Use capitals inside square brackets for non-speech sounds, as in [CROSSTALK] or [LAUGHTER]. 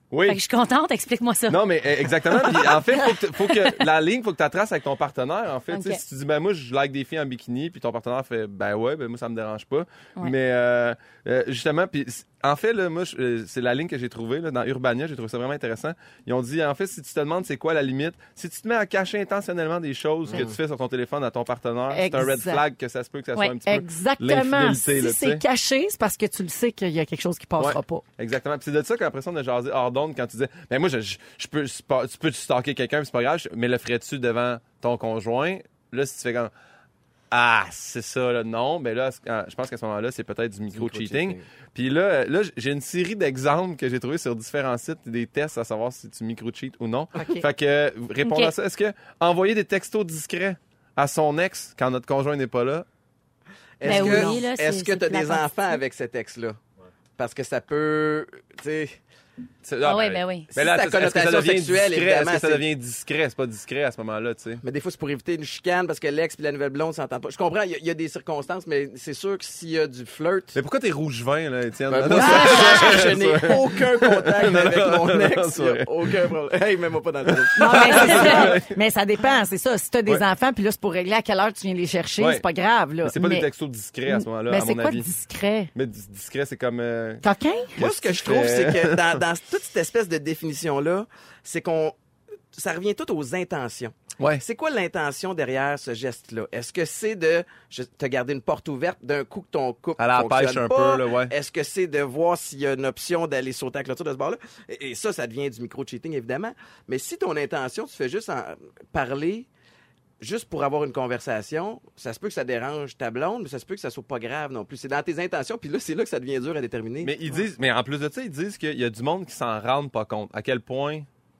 Oui. Fait que je suis contente, explique-moi ça. Non, mais euh, exactement. Puis, en fait, faut que, t- [LAUGHS] faut que la ligne, faut que tu traces avec ton partenaire. En fait, Tu sais, Ok. si tu dis, ben moi, je like des filles en bikini, puis ton partenaire fait, ben ouais, ben moi, ça me dérange pas. Ouais. Mais euh, euh, justement, puis c- en fait, là, moi, je- euh, c'est la ligne que j'ai trouvée là, dans Urbania. J'ai trouvé ça vraiment intéressant. Ils ont dit, en fait, si tu te demandes c'est quoi la limite, si tu te mets à cacher intentionnellement des Mm. choses que tu fais sur ton téléphone à ton partenaire, c'est un red Exact. flag que ça se peut que ça Ouais, soit un petit peu Exactement. l'infidélité, Si là, tu c'est sais. caché, c'est parce que tu le sais qu'il y a quelque chose qui passera Ouais, pas. Exactement. Puis c'est de ça que l'impression de jaser hors d'onde quand tu disais, mais moi, je, je, je peux, c'est pas- tu peux stalker quelqu'un, puis c'est pas grave, je- mais le ferais-tu devant ton conjoint? Là, si tu fais comme, ah, c'est ça, là, non, mais là, c'est- ah, je pense qu'à ce moment-là, c'est peut-être du micro-cheating. micro-cheating. Puis là, euh, là, j'ai une série d'exemples que j'ai trouvé sur différents sites, des tests à savoir si tu micro-cheats ou non. OK. Fait que, euh, répondre OK. à ça, est-ce que envoyer des textos discrets à son ex quand notre conjoint n'est pas là, Est-ce Ben que oui, là, c'est- est-ce que c'est t'as plate des en enfants style. avec cet ex-là? Parce que ça peut. Tu sais, c'est- Ah ouais, ben oui. Mais là, Si ta est-ce que ça connotation devient sexuelle, discret? évidemment, Est-ce c'est- que ça devient discret? C'est pas discret à ce moment-là, tu sais. mais des fois, c'est pour éviter une chicane parce que l'ex et la nouvelle blonde s'entendent pas. Je comprends, il y, a- il y a des circonstances, mais c'est sûr que s'il y a du flirt. Mais pourquoi t'es rouge vin, là, Étienne? Ben, [LAUGHS] Non, moi, non, je, je n'ai aucun contact Non, avec non, mon non, non, ex. c'est il y a vrai. aucun problème. Hey, mets-moi pas dans le dos. Non, mais, c'est [LAUGHS] ça. mais ça dépend, c'est ça. Si t'as des Ouais. enfants, puis là, c'est pour régler à quelle heure tu viens les chercher, Ouais. c'est pas grave, là. mais c'est pas Mais- des textos discrets à ce moment-là, Mais à c'est mon quoi avis. discret? Mais dis- discret, c'est comme. euh, Coquin? Moi, ce que je trouve, c'est que [LAUGHS] dans, dans toute cette espèce de définition-là, c'est qu'on. Ça revient tout aux intentions. Ouais. C'est quoi l'intention derrière ce geste-là? Est-ce que c'est de je- te garder une porte ouverte d'un coup que ton couple À la fonctionne pêche un pas? peu, là, ouais. Est-ce que c'est de voir s'il y a une option d'aller sauter à la clôture de ce bord-là? Et, et ça, ça devient du micro-cheating, évidemment. Mais si ton intention, tu fais juste en parler juste pour avoir une conversation, ça se peut que ça dérange ta blonde, mais ça se peut que ça soit pas grave non plus. C'est dans tes intentions, puis là, c'est là que ça devient dur à déterminer. Mais ils disent, mais en plus de ça, ils disent qu'il y a du monde qui s'en rendent pas compte. À quel point,